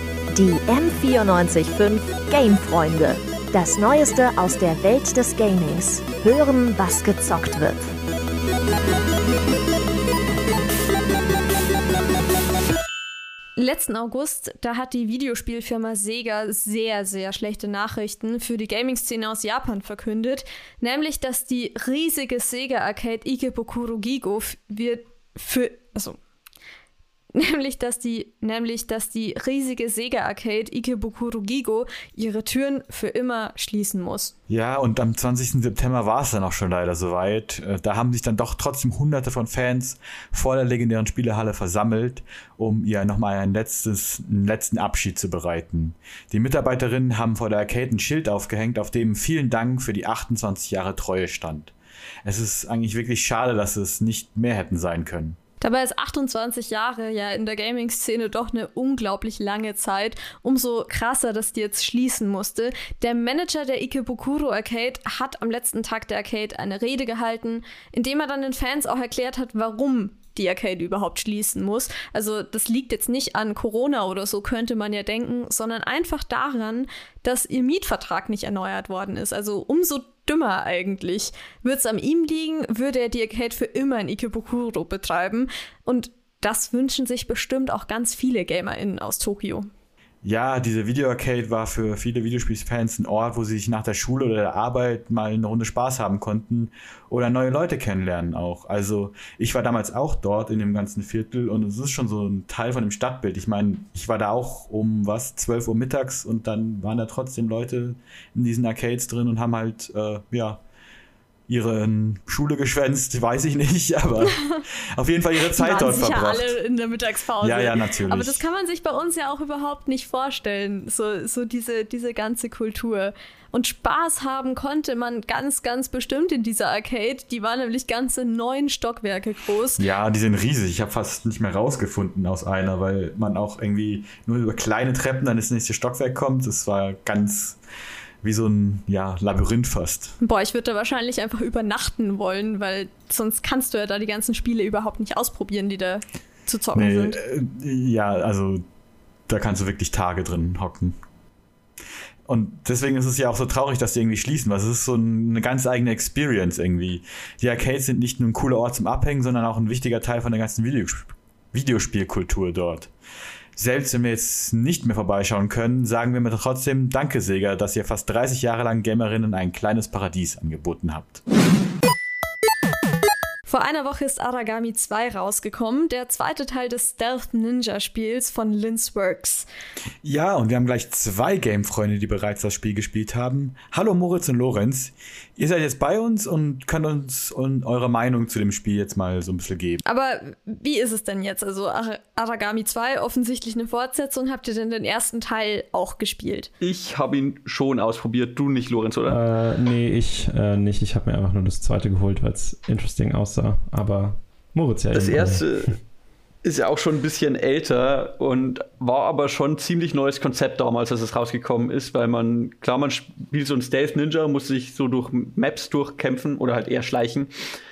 Die M945 Gamefreunde. Das Neueste aus der Welt des Gamings. Hören, was gezockt wird. Letzten August, da hat die Videospielfirma Sega sehr, sehr schlechte Nachrichten für die Gaming-Szene aus Japan verkündet. Nämlich, dass die riesige Sega Arcade Ikebukuro Gigo wird für, also, nämlich, dass die, nämlich, dass die riesige Sega-Arcade Ikebukuro Gigo ihre Türen für immer schließen muss. Ja, und am 20. September war es dann auch schon leider soweit. Äh, da haben sich dann doch trotzdem hunderte von Fans vor der legendären Spielehalle versammelt, um ihr nochmal ein letztes, einen letzten Abschied zu bereiten. Die Mitarbeiterinnen haben vor der Arcade ein Schild aufgehängt, auf dem vielen Dank für die 28 Jahre Treue stand es ist eigentlich wirklich schade, dass es nicht mehr hätten sein können. Dabei ist 28 Jahre ja in der Gaming-Szene doch eine unglaublich lange Zeit. Umso krasser, dass die jetzt schließen musste. Der Manager der Ikebukuro Arcade hat am letzten Tag der Arcade eine Rede gehalten, in dem er dann den Fans auch erklärt hat, warum die Arcade überhaupt schließen muss. Also das liegt jetzt nicht an Corona oder so, könnte man ja denken, sondern einfach daran, dass ihr Mietvertrag nicht erneuert worden ist. Also umso dümmer eigentlich. Würde es an ihm liegen, würde er die Arcade für immer in Ikebukuro betreiben. Und das wünschen sich bestimmt auch ganz viele GamerInnen aus Tokio ja, diese Video-Arcade war für viele Videospielfans ein Ort, wo sie sich nach der Schule oder der Arbeit mal eine Runde Spaß haben konnten oder neue Leute kennenlernen auch. Also ich war damals auch dort in dem ganzen Viertel und es ist schon so ein Teil von dem Stadtbild. Ich meine, ich war da auch um was, 12 Uhr mittags und dann waren da trotzdem Leute in diesen Arcades drin und haben halt, äh, ja, ihre Schule geschwänzt, weiß ich nicht, aber auf jeden Fall ihre Zeit dort verbracht. alle in der Mittagspause. Ja, ja, natürlich. Aber das kann man sich bei uns ja auch überhaupt nicht vorstellen, so, so diese, diese ganze Kultur. Und Spaß haben konnte man ganz, ganz bestimmt in dieser Arcade. Die war nämlich ganze neun Stockwerke groß. Ja, die sind riesig. Ich habe fast nicht mehr rausgefunden aus einer, weil man auch irgendwie nur über kleine Treppen dann ins nächste Stockwerk kommt. Das war ganz wie so ein ja, Labyrinth fast. Boah, ich würde da wahrscheinlich einfach übernachten wollen, weil sonst kannst du ja da die ganzen Spiele überhaupt nicht ausprobieren, die da zu zocken nee, sind. Äh, ja, also da kannst du wirklich Tage drin hocken. Und deswegen ist es ja auch so traurig, dass die irgendwie schließen, weil es ist so eine ganz eigene Experience irgendwie. Die Arcades sind nicht nur ein cooler Ort zum Abhängen, sondern auch ein wichtiger Teil von der ganzen Videosp Videospielkultur dort. Selbst wenn wir jetzt nicht mehr vorbeischauen können, sagen wir mir trotzdem Danke, Sega, dass ihr fast 30 Jahre lang Gamerinnen ein kleines Paradies angeboten habt. Vor einer Woche ist Aragami 2 rausgekommen, der zweite Teil des Stealth Ninja Spiels von Linz Works. Ja, und wir haben gleich zwei Game-Freunde, die bereits das Spiel gespielt haben. Hallo Moritz und Lorenz. Ihr seid jetzt bei uns und könnt uns und eure Meinung zu dem Spiel jetzt mal so ein bisschen geben. Aber wie ist es denn jetzt? Also Aragami 2, offensichtlich eine Fortsetzung. Habt ihr denn den ersten Teil auch gespielt? Ich habe ihn schon ausprobiert. Du nicht, Lorenz, oder? Äh, nee, ich äh, nicht. Ich habe mir einfach nur das zweite geholt, weil es interesting aussah. Aber Moritz ja. Das erste ist ja auch schon ein bisschen älter und war aber schon ziemlich neues Konzept damals, als es rausgekommen ist, weil man, klar, man spielt so ein Stealth Ninja, muss sich so durch Maps durchkämpfen oder halt eher schleichen.